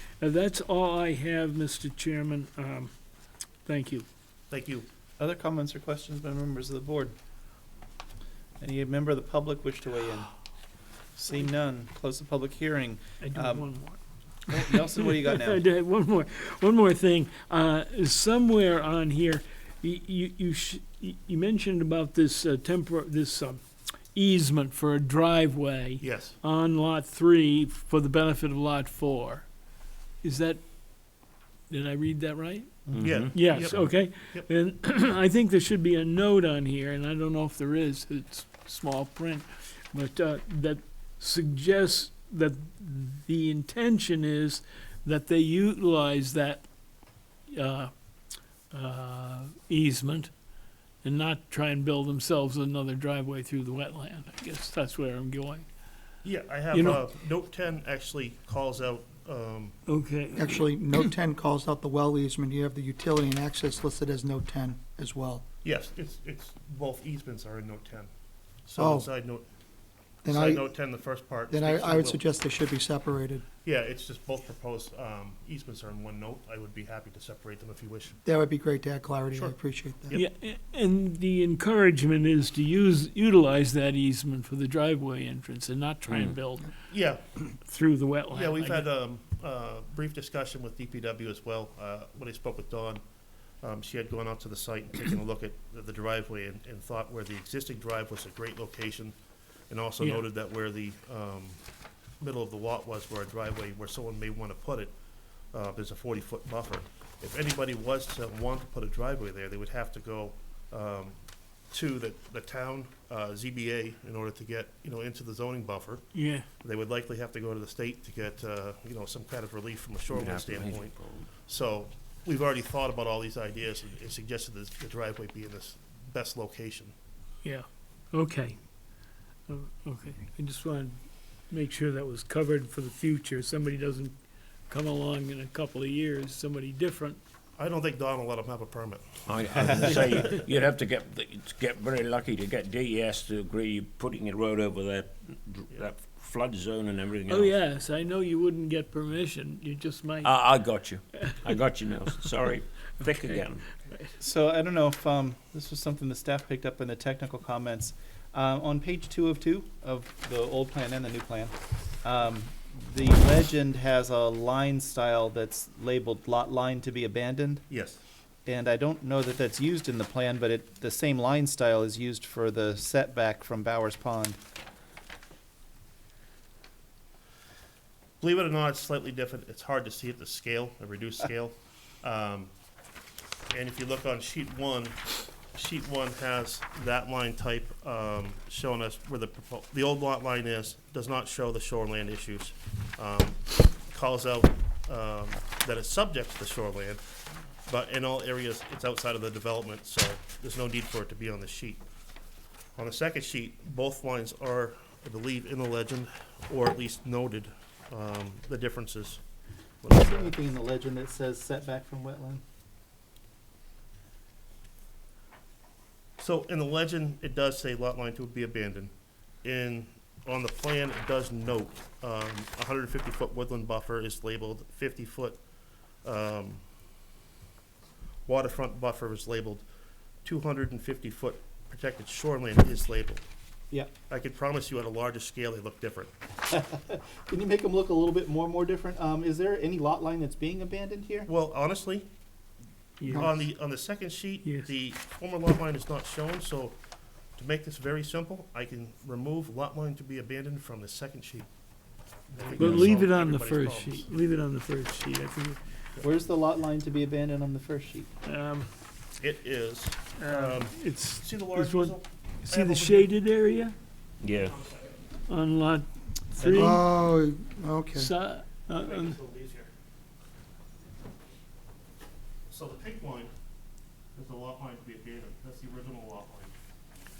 Uh, That's all I have, Mr. Chairman. Um, Thank you. Thank you. Other comments or questions by members of the board? Any member of the public wish to weigh in? Seeing none, close the public hearing. I do have Um, one more. Oh, Nelson, what do you got now? I do have one more, one more thing. Uh, somewhere on here, you you you, sh- you you mentioned about this uh, tempor- this um, easement for a driveway Yes, on lot three for the benefit of lot four. Is that? Did I read that right? yeah. Yes. Yep. Okay. Yep. And I think there should be a note on here, and I don't know if there is. It's small print, but uh, that suggests that the intention is that they utilize that uh, uh, easement and not try and build themselves another driveway through the wetland. I guess that's where I'm going. Yeah, I have, You know- uh, note ten actually calls out, um, Okay. Actually, note ten calls out the well easement, you have the utility and access listed as note ten as well. yes, it's, it's, both easements are in note ten. Oh. So inside note, Then side I, note ten, the first part. then I, speaks to I would will. suggest they should be separated. Yeah, it's just both proposed, um, easements are in one note. I would be happy to separate them if you wish. That would be great to add clarity, I Sure. appreciate that. Yeah, a- and the encouragement is to use, utilize that easement for the driveway entrance and not try and Mm. build Yeah, through the wetland. Yeah, we've I had guess. um, a brief discussion with DPW as well. Uh, When I spoke with Dawn, um, she had gone out to the site and taken a look at the- the driveway and and thought where the existing drive was a great location, and also Yeah. noted that where the um, middle of the lot was, where a driveway, where someone may want to put it, uh, there's a 40-foot buffer. If anybody was to want to put a driveway there, they would have to go um, to the the town uh, ZBA in order to get, you know, into the zoning buffer Yeah, they would likely have to go to the state to get, uh, you know, some kind of relief from a Mm-hmm. shoreline standpoint. So we've already thought about all these ideas and- and suggested this- the driveway be in this best location. yeah, okay. Oh, Okay, I just wanted to make sure that was covered for the future. Somebody doesn't come along in a couple of years, somebody different. I don't think Don will let them have a permit. I, I was gonna say, you'd have to get, the- it's get very lucky to get DES to agree putting a road over that, that flood zone and everything else. Oh, yes, I know you wouldn't get permission, you just might. I, I got you. I got you, Nelson. Sorry. Thick again. So I don't know if um, this was something the staff picked up in the technical comments. Uh, on page two of two of the old plan and the new plan, um, the legend has a line style that's labeled lot line to be abandoned. Yes. And I don't know that that's used in the plan, but it, the same line style is used for the setback from Bowers Pond. Believe it or not, it's slightly different. It's hard to see at the scale, a reduced scale. Um, And if you look on sheet one, sheet one has that line type um, showing us where the, propo- the old lot line is, does not show the shoreland issues. Um, Calls out um, that it's subject to the shoreland, but in all areas, it's outside of the development, so there's no need for it to be on the sheet. On the second sheet, both lines are, I believe, in the legend, or at least noted, um, the differences. Is there anything in the legend that says setback from wetland? So in the legend, it does say lot line two would be abandoned. In, on the plan, it does note, um, hundred and fifty foot woodland buffer is labeled fifty foot, um, waterfront buffer is labeled, two hundred and fifty foot protected shoreline is labeled. Yeah. I could promise you at a larger scale, they look different. Can you make them look a little bit more more different? Um, is there any lot line that's being abandoned here? Well, honestly, Yeah. On the, on the second sheet, Yes. the former lot line is not shown, so to make this very simple, I can remove lot line to be abandoned from the second sheet. I think But that'll leave solve it on the everybody's first problems. sheet, leave it on the first sheet, I think, Where's the lot line to be abandoned on the first sheet? um, It is, um, um, it's, see the large This one- easel? see over the here. shaded area Yeah. on lot three? Oh, okay. Si- uh, Make um, this a little easier. So the pink line is the lot line to be abandoned, that's the original lot